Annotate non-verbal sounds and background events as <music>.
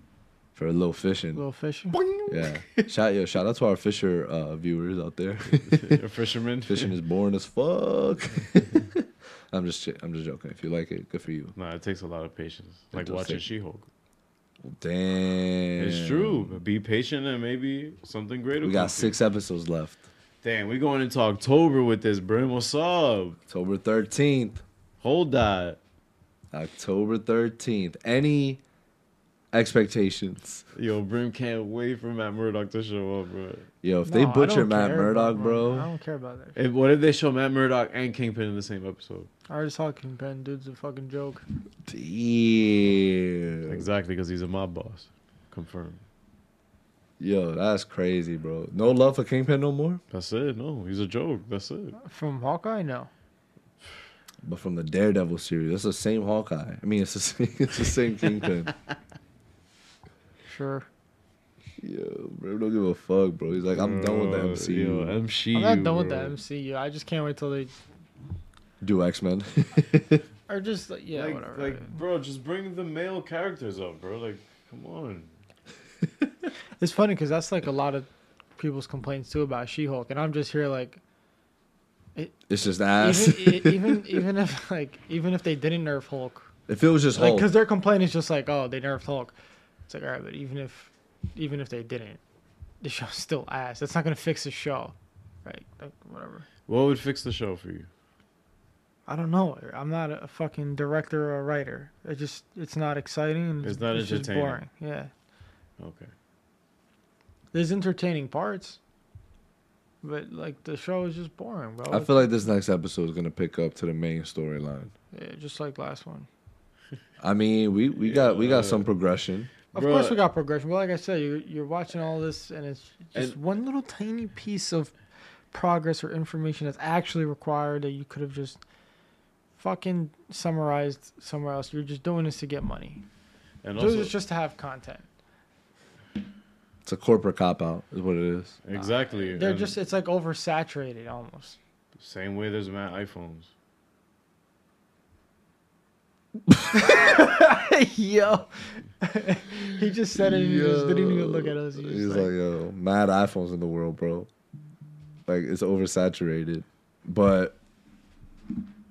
for a little fishing. Little fishing. Yeah. Shout yo, shout out to our Fisher uh, viewers out <laughs> there. You're a fisherman. Fishing is boring as fuck. <laughs> I'm just j- I'm just joking. If you like it, good for you. <laughs> Nah, it takes a lot of patience. Like does watching take- She-Hulk. Damn. It's true. Be patient and maybe something greater. We will got see. six episodes left. Damn, we going into October with this, Brim. What's up? October 13th. Hold that. October 13th. Any expectations? Yo, Brim can't wait for Matt Murdock to show up, bro. Yo, if No, they I butcher don't Matt care, Murdock, bro, I don't care about that. If, what if they show Matt Murdock and Kingpin in the same episode? I already saw Kingpin. Dude's a fucking joke. damn. Exactly, because he's a mob boss. Confirmed. Yo, that's crazy, bro. No love for Kingpin no more, That's it. No, he's a joke. That's it. From Hawkeye, no. but from the Daredevil series, that's the same Hawkeye. I mean, it's the <laughs> same, it's the same <laughs> Kingpin. Sure. Yo, bro, don't give a fuck, bro. He's like, I'm done with the Bro, Uh, Yo, MCU. MCU. I'm not done with the bro. MCU. I just can't wait till they Do X Men. or just like, yeah, Like, whatever. like, bro, just bring the male characters up, bro. Like, come on. it's funny because that's like a lot of people's complaints too about She-Hulk, and I'm just here like, <laughs> it's just ass. Uh, even <laughs> e- even even if like even if they didn't nerf Hulk, if <laughs> it was just like Oh. Hulk, because their complaint is just like, oh, they nerfed Hulk. It's like all right, but even if even if they didn't, the show's still ass. That's not gonna fix the show, right? Like whatever. What would fix the show for you? I don't know. I'm not a fucking director or a writer. It just it's not exciting. and It's not just entertaining. boring. Yeah, Okay. there's entertaining parts, but like the show is just boring, bro. I feel like this next episode is gonna pick up to the main storyline. Yeah, just like last one. I mean, we, we got we got some progression. Of Bruh. course, we got progression, but like I said, you're, you're watching all this, and it's just And- one little tiny piece of progress or information that's actually required that you could have just fucking summarized somewhere else. You're just doing this to get money. And Doing also, this just to have content. It's a corporate cop out, is what it is. exactly. They're and just it's like oversaturated almost. <laughs> <laughs> same way there's Matt iPhones. Yo, <laughs> he just said it. and He just didn't even look at us. He was He's just like, like, yo, mad iPhones in the world, bro. Like it's oversaturated, but